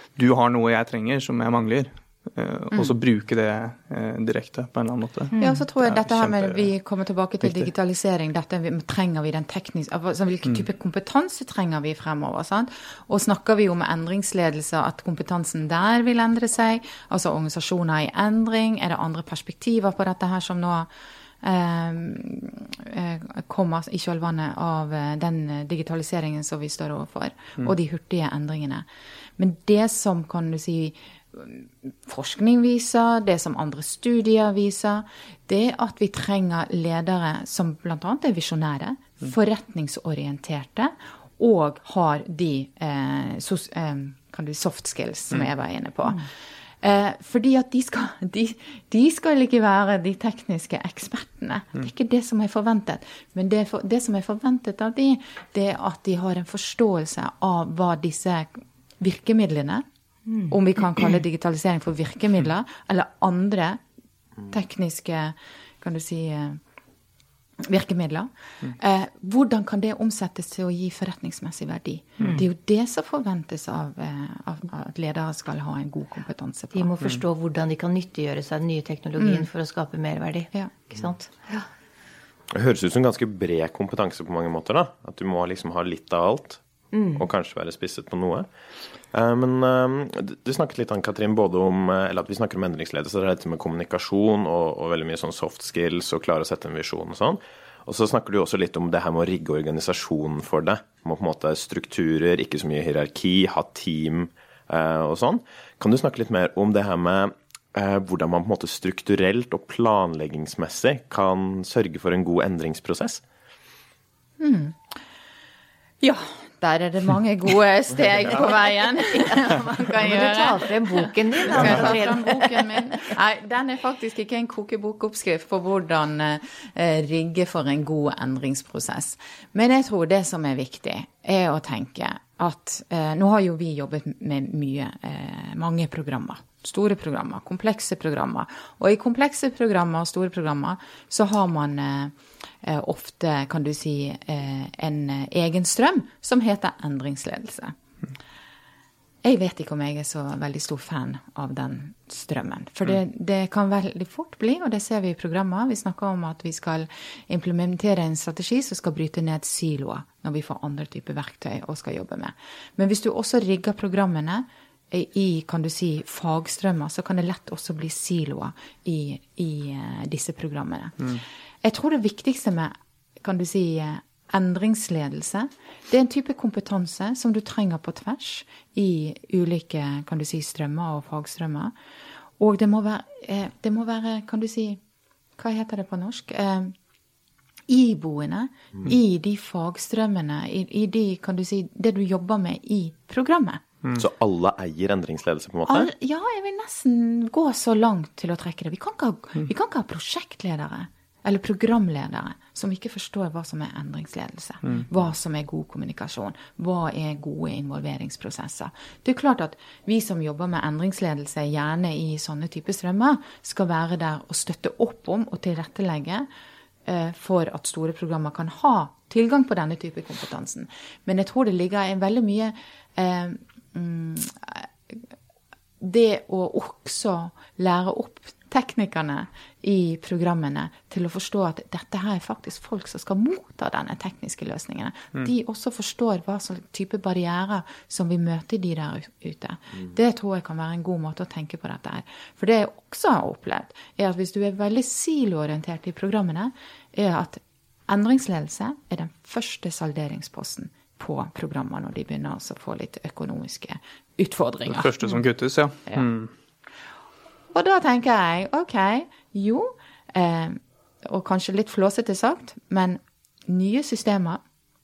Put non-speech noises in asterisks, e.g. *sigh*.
du har noe jeg trenger som jeg mangler. Uh, og så bruke det uh, direkte på en eller annen måte. Mm. Ja, så tror jeg dette her med Vi kommer tilbake til viktig. digitalisering. dette Trenger vi den tekniske altså, Hvilken mm. type mm. kompetanse trenger vi fremover? Sant? Og snakker vi om endringsledelse, at kompetansen der vil endre seg? Altså organisasjoner i endring? Er det andre perspektiver på dette her som nå eh, kommer i kjølvannet av den digitaliseringen som vi står overfor, mm. og de hurtige endringene? Men det som kan du si forskning viser, det som andre studier viser, det at vi trenger ledere som bl.a. er visjonære, mm. forretningsorienterte og har de eh, sos, eh, soft skills som mm. jeg var inne på. Mm. Eh, fordi at de skal, de, de skal, ikke være de tekniske ekspertene. Det er ikke det som er forventet. Men det, for, det som er forventet av de, det er at de har en forståelse av hva disse virkemidlene. Om vi kan kalle digitalisering for virkemidler, eller andre tekniske kan du si, eh, virkemidler. Mm. Eh, hvordan kan det omsettes til å gi forretningsmessig verdi? Mm. Det er jo det som forventes av, eh, av, at ledere skal ha en god kompetanse på. De må forstå hvordan de kan nyttiggjøre seg den nye teknologien mm. for å skape merverdi. Ja. Ikke sant? Ja. Det høres ut som ganske bred kompetanse på mange måter. da. At du må liksom ha litt av alt. Mm. Og kanskje være spisset på noe. Uh, men uh, du snakket litt, Ann-Katrin, både om uh, eller at vi snakker om endringsledelse, det er dette med kommunikasjon og, og, veldig mye sånn soft skills og klare å sette en visjon og sånn. Og så snakker du også litt om det her med å rigge organisasjonen for det. Må på en måte strukturer, ikke så mye hierarki, ha team og sånn. Kan du snakke litt mer om det her med hvordan man på en måte strukturelt og planleggingsmessig kan sørge for en god endringsprosess? Mm. Ja, der er det mange gode *laughs* steg på veien. *laughs* man kan gjøre. Du tar frem boken din. Skal jeg ta frem boken min? Nei, den er faktisk ikke en kokebokoppskrift på hvordan eh, rigge for en god endringsprosess. Men jeg tror det som er viktig, er å tenke at eh, nå har jo vi jobbet med mye, eh, mange programmer. Store programmer, komplekse programmer. Og i komplekse programmer og store programmer så har man eh, Eh, ofte, kan du si, eh, en egen strøm som heter endringsledelse. Jeg vet ikke om jeg er så veldig stor fan av den strømmen. For det, mm. det, kan veldig fort bli, og det ser vi i programmet, vi snakker om at vi skal implementere en strategi som skal bryte ned siloer når vi får andre typer verktøy og skal jobbe med. Men hvis du også rigger programmene i kan du si, fagstrømmer, så kan det lett også bli siloer i, i eh, disse programmene. Mm. Jeg tror det viktigste med kan du si, endringsledelse, det er en type kompetanse som du trenger på tvers i ulike kan du si, strømmer og fagstrømmer. Og det må være, eh, det må være kan du si, hva heter det på norsk? Eh, iboende i de fagstrømmene, i, i de, kan du si, det du jobber med i programmet. Så alle eier endringsledelse, på en måte? All, ja, jeg vil nesten gå så langt til å trekke det. Vi kan ikke ha, vi kan ikke ha prosjektledere eller programledere som ikke forstår hva som er endringsledelse. Hva som er god kommunikasjon. Hva er gode involveringsprosesser. Det er klart at vi som jobber med endringsledelse, gjerne i sånne typer strømmer, skal være der og støtte opp om og tilrettelegge eh, for at store programmer kan ha tilgang på denne type kompetansen. Men jeg tror det ligger veldig mye eh, mm, det å også lære opp teknikerne i programmene til å forstå at dette her er faktisk folk som skal motta denne tekniske løsningene. De også forstår hva slags type barrierer som vi møter de der ute. Det tror jeg kan være en god måte å tenke på dette her. For det jeg også har opplevd, er at hvis du er veldig siloorientert i programmene, er at endringsledelse er den første salderingsposten på programmer når de begynner altså å få litt økonomiske utfordringer. Det Første som kuttes, ja. Mm. Og da tenker jeg OK, jo, eh, og kanskje litt flåsete sagt, men nye systemer,